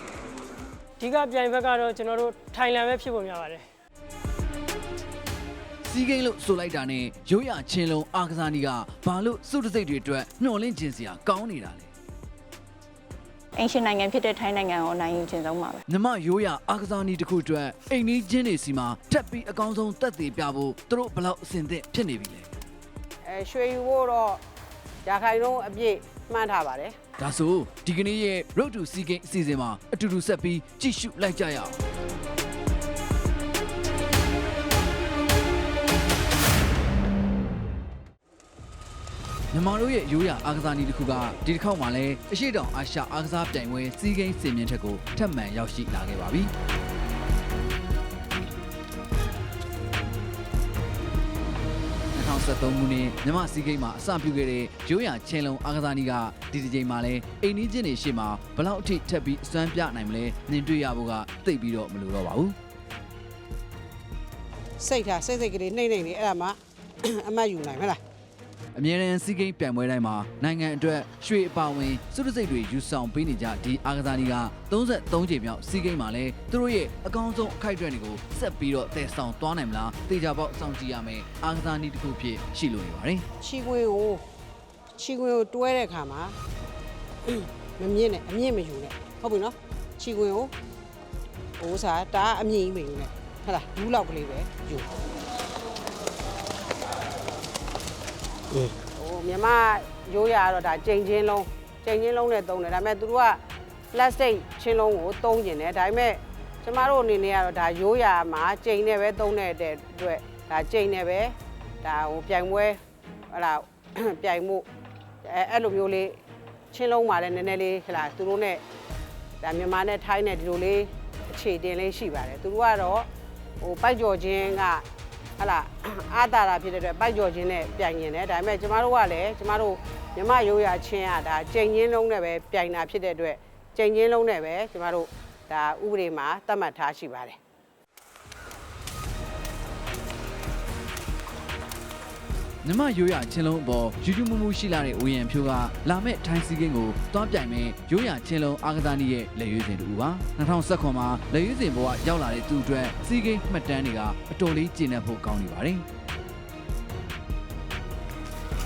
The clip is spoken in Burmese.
ဒီကပြိုင်ဘက်ကတော့ကျွန်တော်တို့ထိုင်လန်ပဲဖြစ်ဖို့များပါတယ် Sea Game လို့ဆိုလိုက်တာနဲ့ရိုးရချင်းလုံးအားကစားနည်းကဘာလို့စုတစိတ်တွေအတွက်မျှော်လင့်ခြင်းစရာကောင်းနေတာလဲအင်ရှင်နိုင်ငံဖြစ်တဲ့ထိုင်းနိုင်ငံကိုနိုင်ယူခြင်းဆုံးပါပဲမြမရိုးရအားကစားနည်းတစ်ခုအတွက်အိမ်နီးချင်းတွေစီမှာထပ်ပြီးအကောင်းဆုံးတက်သေးပြဖို့သူတို့ဘယ်လောက်အဆင်သင့်ဖြစ်နေပြီလဲ အဲရွှေယူဖို့တော့ရာခိုင်နှုန်းအပြည့်မှန်းထားပါတယ်ဒါဆိုဒီကနေ့ရဲ့ Road to Sea Game အစီအစဉ်မှာအတူတူဆက်ပြီးကြည့်ရှုလိုက်ကြရအောင်မြန်မာတို့ရဲ့ရိုးရာအားကစားနည်းတစ်ခုကဒီတစ်ခေါက်မှာလဲအရှိတောင်အာရှအားကစားပြိုင်ပွဲစီးကိန်းစင်မြင့်ထက်ကိုထပ်မံရောက်ရှိလာခဲ့ပါပြီ။ 2013ခုနှစ်မြန်မာစီးကိန်းမှာအစပြုခဲ့တဲ့ရိုးရာချင်းလုံးအားကစားနည်းကဒီဒီချိန်မှာလဲအိမ်နီးချင်းတွေရှေ့မှာဘယ်လောက်အထိထပ်ပြီးအစွမ်းပြနိုင်မလဲမြင်တွေ့ရဖို့ကသိပ်ပြီးတော့မလိုတော့ပါဘူးစိတ်ထားစိတ်စိတ်ကလေးနှိမ့်နှိမ့်လေးအဲ့ဒါမှအမှတ်ယူနိုင်မလား အမြဲတမ်းစီးကိန်းပြိုင်ပွဲတိုင်းမှာနိုင်ငံအတွက်ရွှေအပါဝင်စုတစိတ်တွေယူဆောင်ပေးနေကြဒီအားကစားနည်းက33ချိန်မြောက်စီးကိန်းမှာလဲသူတို့ရဲ့အကောင်းဆုံးအခိုက်အတန့်တွေကိုဆက်ပြီးတော့တည်ဆောင်သွားနိုင်မလားတေချာပေါက်စောင့်ကြည့်ရမယ်အားကစားနည်းတစ်ခုဖြစ်ရှိလို့နေပါတယ်ချီခွေကိုချီခွေကိုတွဲတဲ့ခါမှာမမြင့်နဲ့အမြင့်မယူနဲ့ဟုတ်ပြီနော်ချီခွေကိုဟိုစားဒါကအမြင့်ကြီးမယူနဲ့ဟုတ်လားဘူးလောက်ကလေးပဲယူ ဟိုမြမရိုးရတော့ဒါကြိမ်ချင်းလုံးကြိမ်ချင်းလုံးနဲ့သုံးတယ်ဒါပေမဲ့သူတို့က plastic ချင်းလုံးကိုသုံးကျင်တယ်ဒါပေမဲ့ကျမတို့အနေနဲ့ကတော့ဒါရိုးရမှာကြိမ်နဲ့ပဲသုံးတဲ့အတွက်ဒါကြိမ်နဲ့ပဲဒါဟိုပြိုင်ပွဲဟလာပြိုင်မှုအဲအဲ့လိုမျိုးလေးချင်းလုံးမှာလည်းနည်းနည်းလေးဟလာသူတို့နဲ့ဒါမြန်မာနဲ့ထိုင်းနဲ့ဒီလိုလေးအခြေတင်လေးရှိပါတယ်သူတို့ကတော့ဟိုပိုက်ကြော်ချင်းက ဟလာအာတာတာဖြစ်တဲ့အတွက်ပိုက်ကြော်ချင်းနဲ့ပြိုင်နေတယ်ဒါပေမဲ့ကျမတို့ကလည်းကျမတို့မြမရိုးရာချင်းကဒါကြိမ်ချင်းလုံးနဲ့ပဲပြိုင်တာဖြစ်တဲ့အတွက်ကြိမ်ချင်းလုံးနဲ့ပဲကျမတို့ဒါဥပဒေမှာသတ်မှတ်ထားရှိပါတယ် မြမရိုးရချင်းလုံးအပေါ်ယူယူမူမူရှိလာတဲ့ဝေယံဖြိုးကလာမဲ့ထိုင်းစီးကိန်းကိုတွားပြိုင်မဲ့ရိုးရချင်းလုံးအားကစားနည်းရဲ့လက်ရွေးစင်တူပါ2019မှာလက်ရွေးစင်ဘဝရောက်လာတဲ့သူအတွက်စီးကိန်းမှတ်တမ်းတွေကအတော်လေးကျဉ်းတဲ့ဖို့ကောင်းနေပါတယ်